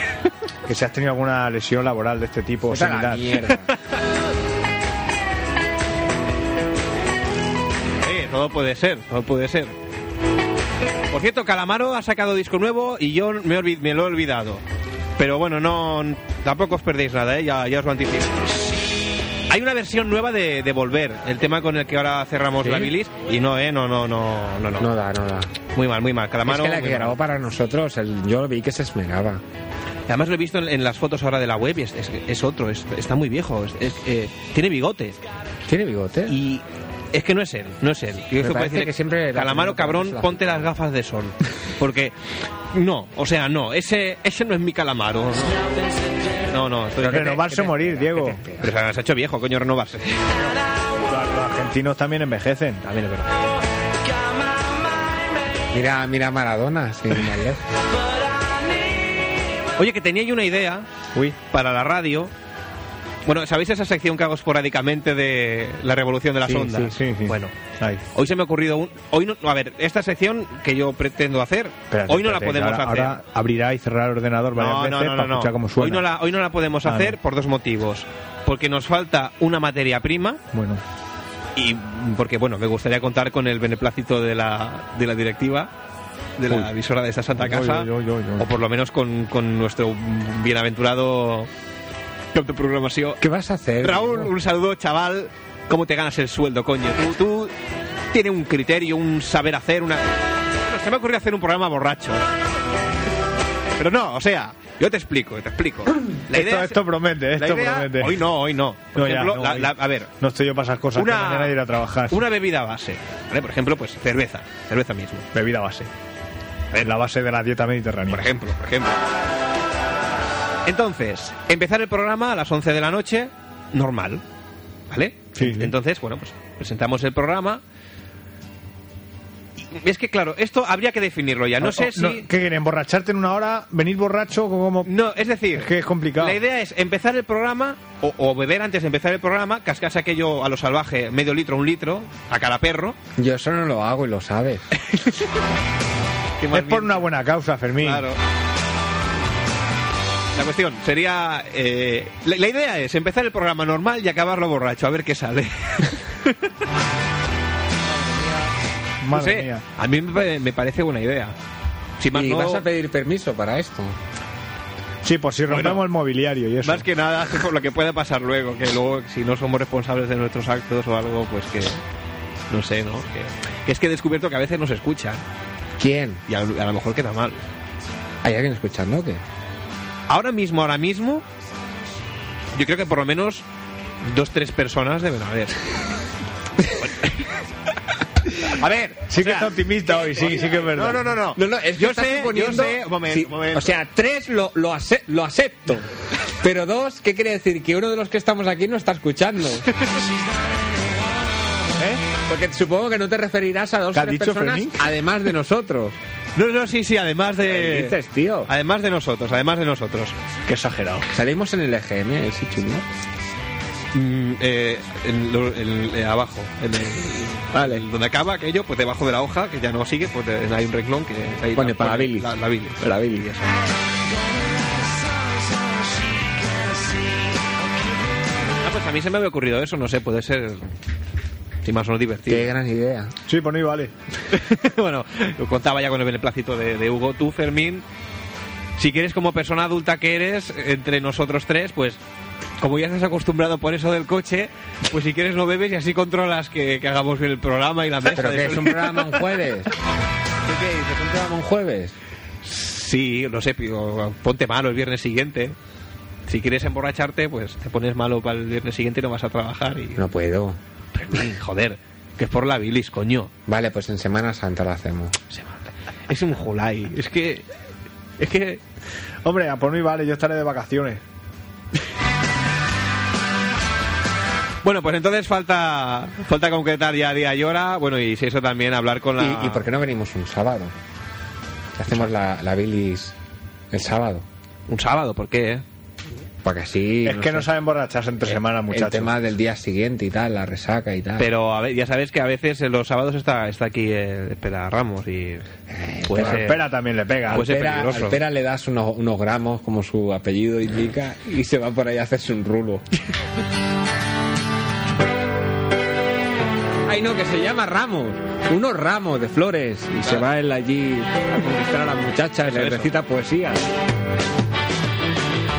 Que si has tenido alguna lesión laboral de este tipo, Pues Vete a la similar. mierda. Eh, todo puede ser, todo puede ser. Por cierto, Calamaro ha sacado disco nuevo y yo me, he olvi- me lo he olvidado. Pero bueno, no tampoco os perdéis nada, ¿eh? ya, ya os lo anticipo. Hay una versión nueva de, de Volver, el tema con el que ahora cerramos ¿Sí? la bilis. Y no, eh, no, no, no, no, no. No da, no da. Muy mal, muy mal. Calamaro. es que la muy que mal. grabó para nosotros, el, yo lo vi que se esmeraba. Además lo he visto en, en las fotos ahora de la web y es, es- es otro, es- está muy viejo, es- es, eh, tiene bigote ¿Tiene bigote? y es que no es él, no es él. Y eso puede parece decir, que siempre la Calamaro primera cabrón, vez la- ponte las gafas de sol, porque no, o sea no, ese ese no es mi Calamaro. No, no, estoy... pero, Renovarse o morir, Diego. se- se ha hecho viejo, coño, renovarse. Los, los argentinos también envejecen. También es verdad. Mira, mira Maradona, sin más lejos. Oye, que tenía yo una idea Uy. para la radio. Bueno, ¿sabéis esa sección que hago esporádicamente de la revolución de las Sí, ondas? sí, sí, sí. Bueno, Ahí. hoy se me ha ocurrido un... Hoy no... A ver, esta sección que yo pretendo hacer, Espérate, hoy no la espérate, podemos ahora- hacer. Ahora abrirá y cerrará el ordenador varias No, veces no, no, para no, no. escuchar cómo suena. Hoy no la, hoy no la podemos Ah, hacer no. por dos motivos. Porque nos falta una materia prima Bueno, y porque, bueno, me gustaría contar con el beneplácito de la, de la directiva, de la visora de esta Santa Uy, Casa, uy, uy, uy, uy. o por lo menos con, con nuestro bienaventurado cap de programación. ¿Qué vas a hacer? Raúl, Diego? un saludo, chaval. ¿Cómo te ganas el sueldo, coño? Tú, tú tienes un criterio, un saber hacer, una... Bueno, se me ocurrió hacer un programa borracho. Pero no, o sea, yo te explico, te explico. La esto, idea es- esto promete, la esto idea- promete. Hoy no, hoy no. Por No, ya, ejemplo, no, la- hoy. la- a ver, No estoy yo para esas cosas, que una, mañana ir a trabajar. una bebida base. ¿vale? Por ejemplo, pues cerveza, cerveza mismo. bebida base. Es la base de la dieta mediterránea. Por ejemplo, por ejemplo. Entonces, empezar el programa a las 11 de la noche, normal. ¿Vale? Sí, sí. Entonces, bueno, pues presentamos el programa. Y Es que, claro, esto habría que definirlo ya. No O- sé o- si. Mm, ¿Qué quieren? ¿Emborracharte en una hora? ¿Venir borracho? como No, es decir, Es que es complicado. la idea es empezar el programa o, o beber antes de empezar el programa, cascarse aquello a lo salvaje, medio litro, un litro, a cada perro. Yo eso no lo hago y lo sabes. que más Es por bien- una buena causa, Fermín. Claro. La cuestión sería. eh, la, la idea es empezar el programa normal y acabarlo borracho, a ver qué sale. No Madre sé, mía. A mí me, pa- me parece buena idea. Si más, ¿Y no, vas a pedir permiso para esto? Sí, por si Bueno. rompemos el mobiliario y eso. más que nada por lo que pueda pasar luego, que luego si no somos responsables de nuestros actos o algo, pues que. No sé, ¿no? Que, que es que he descubierto que a veces nos escuchan ¿Quién? y a, a lo mejor queda mal. ¿Hay alguien escuchándote? Ahora mismo, ahora mismo, yo creo que por lo menos dos, tres personas deben haber. A ver, Sí o que sea, está optimista hoy, sí, sí que es verdad. no, no, no, no. No, no, es que yo estás sé, suponiendo- yo sé, un momento, Sí, un momento. O sea, tres lo, lo, ace- lo acepto. Pero dos, ¿qué quiere decir? Que uno de los que estamos aquí no está escuchando. ¿Eh? Porque supongo que no te referirás a dos ¿Qué ha tres dicho personas Fermín? además de nosotros. no, no, sí, sí, además de ¿Qué dices, tío? Además de nosotros, además de nosotros. Qué exagerado. Salimos en el EGM, ¿eh? sí, chulo. Mm, eh, en lo- en- eh, abajo, en el, Vale. donde acaba aquello, pues debajo de la hoja, que ya no sigue, pues eh, hay un renglón que ahí Pone la- para pone Billy. La, la Billy. La Billy. Ah, pues a mí se me había ocurrido eso, no sé, puede ser. Si más o menos divertido. Qué gran idea. Sí, por mí vale. bueno, lo contaba ya con el beneplácito de, de Hugo. Tú, Fermín, si quieres, como persona adulta que eres, entre nosotros tres, pues como ya estás acostumbrado por eso del coche, pues si quieres no bebes y así controlas que, que hagamos bien el programa y la mesa. ¿Pero de que es un sonido. programa un jueves? ¿Qué, qué? ¿Es un programa un jueves? Sí, no sé, pío, ponte malo el viernes siguiente. Si quieres emborracharte, pues te pones malo para el viernes siguiente y no vas a trabajar. Y... No puedo. Fermín, joder, que es por la bilis, coño. Vale, pues en Semana Santa lo hacemos. Se mata. Es un julai. Es que... Es que... Hombre, a por mí vale, yo estaré de vacaciones. Bueno, pues entonces falta falta concretar ya día y hora. Bueno, y si eso también hablar con la. ¿Y, y por qué no venimos un sábado? Hacemos la, la bilis el sábado. Un sábado, ¿por qué? eh? Porque así. es que no sé, saben borracharse entre semanas, El muchachos. tema del día siguiente y tal, la resaca y tal. Pero a ver, ya sabes que a veces eh, los sábados está está aquí eh, Espera Ramos y Eh, puede Pero ser- espera también le pega. Pues- es Pera- peligroso. al Pera le das unos, unos gramos, como su apellido indica, y se va por ahí a hacerse un rulo. Ay, no, que se llama Ramos. Unos ramos de flores. Y se va él allí a conquistar a las muchachas, le Eso. recita poesía.